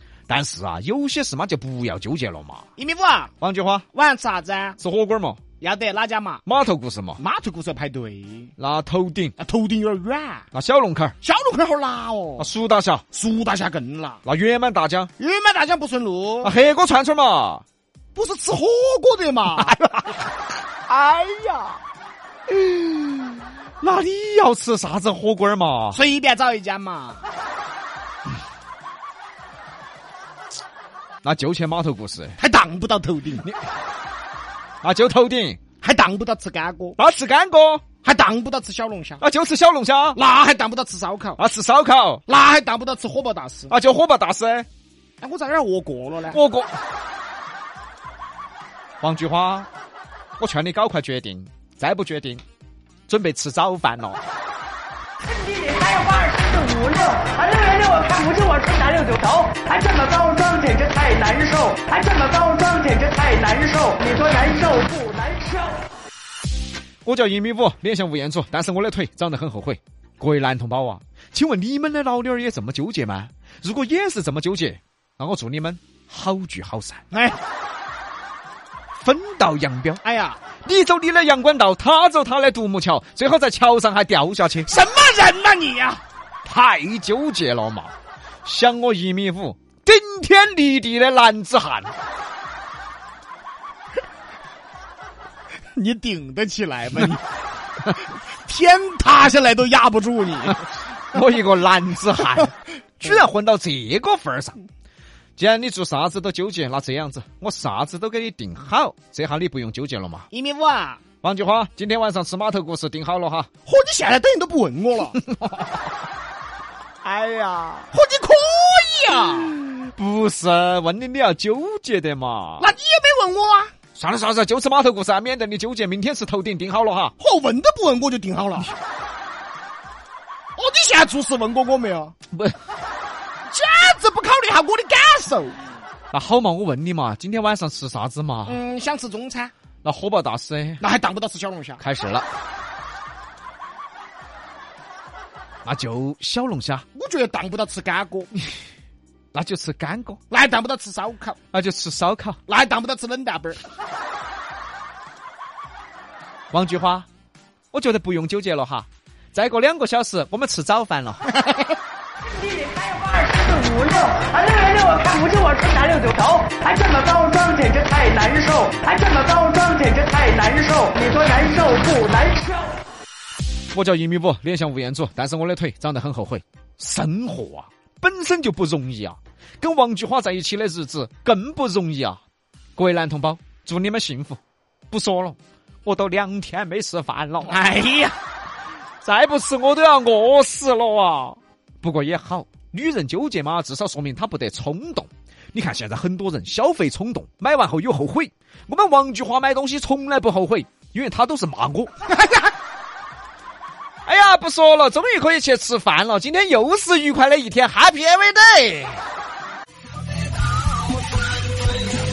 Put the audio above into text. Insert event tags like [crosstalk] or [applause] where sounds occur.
但是啊，有些事嘛就不要纠结了嘛。一米五啊，王菊花晚上吃啥子啊？吃火锅嘛，要得哪家嘛？码头故事嘛，妈头骨是要排队，那头顶，那头顶有点远，那小龙坎儿，小龙坎儿好辣那哦，苏大侠，苏大侠更辣，那圆满大江。玉满大江不顺路啊，，黑锅串串嘛，不是吃火锅的 [laughs] 嘛？哎呀， [laughs] 那你要吃啥子火锅儿嘛？随便找一家嘛。那就去码头故事，还当不到头顶，那就头顶，还当不到吃干锅，那吃干锅，还当不到吃小龙虾，那就吃小龙虾，那还当不到吃烧烤，那吃烧烤，那还当不到吃火爆大师。那就火爆大师，哎，我咋有点饿过了呢？火锅。王菊花，我劝你搞快决定，再不决定，准备吃早饭了。地里还有二四五六，啊六月六我看不见我吃啥六九头，还这么高张简直太难受，还这么高张简直太难受，你说难受不难受？我叫一米五，脸像吴彦祖，但是我的腿长得很后悔。各位男同胞啊，请问你们的老娘儿也这么纠结吗？如果也是这么纠结，那我祝你们好聚好散，哎分道扬镳。哎呀，你走你的阳关道，他走他的独木桥，最后在桥上还掉下去，什么人呐、你呀、太纠结了嘛！想我一米五，顶天立地的男子汉，你顶得起来吗你？ [laughs] 天塌下来都压不住你。 [laughs] 我一个男子汉，居然混到这个份儿上。既然你做啥子都纠结，那这样子，我啥子都给你定好，这下你不用纠结了嘛。一米五啊！王菊花，今天晚上吃码头故事定好了哈。嚯，你现在等于都不问我了。 [laughs] 哎呀，嚯，你可以啊！不是，问你你要纠结的嘛。那你也没问我啊？算了算了，算了就吃码头故事啊，免得你纠结。明天吃头顶定好了哈。嚯，问都不问我就定好 [laughs] 了。哦，你现在做事问过我没有？不。简直不考虑下我的感受。那好嘛，我问你嘛，今天晚上吃啥子嘛？嗯，想吃中餐，那火爆大师那还当不到吃小龙虾。开始了，那就小龙虾，我觉得当不到吃干锅，那就吃干锅，那还当不到吃烧烤，那就吃烧烤。那还当不到吃冷蛋饼儿。王菊花，我觉得不用纠结了哈，再过两个小时我们吃早饭了。地里还有二四五六，啊六月六我看不见我吃啥六九头，还这么高张简直太难受，还这么高张简直太难受，你说难受不难受？我叫一米五，脸像吴彦祖，但是我的腿长得很后悔。生活啊，本身就不容易啊，跟王菊花在一起的日子更不容易啊。各位男同胞，祝你们幸福。不说了，我都两天没吃饭了。哎呀，再不吃我都要饿死了啊！不过也好，女人纠结嘛，至少说明她不得冲动。你看现在很多人消费冲动，买完后有后悔。我们王菊花买东西从来不后悔，因为她都是骂我。 [laughs] 哎呀，不说了，终于可以去吃饭了。今天又是愉快的一天，Happy Every Day。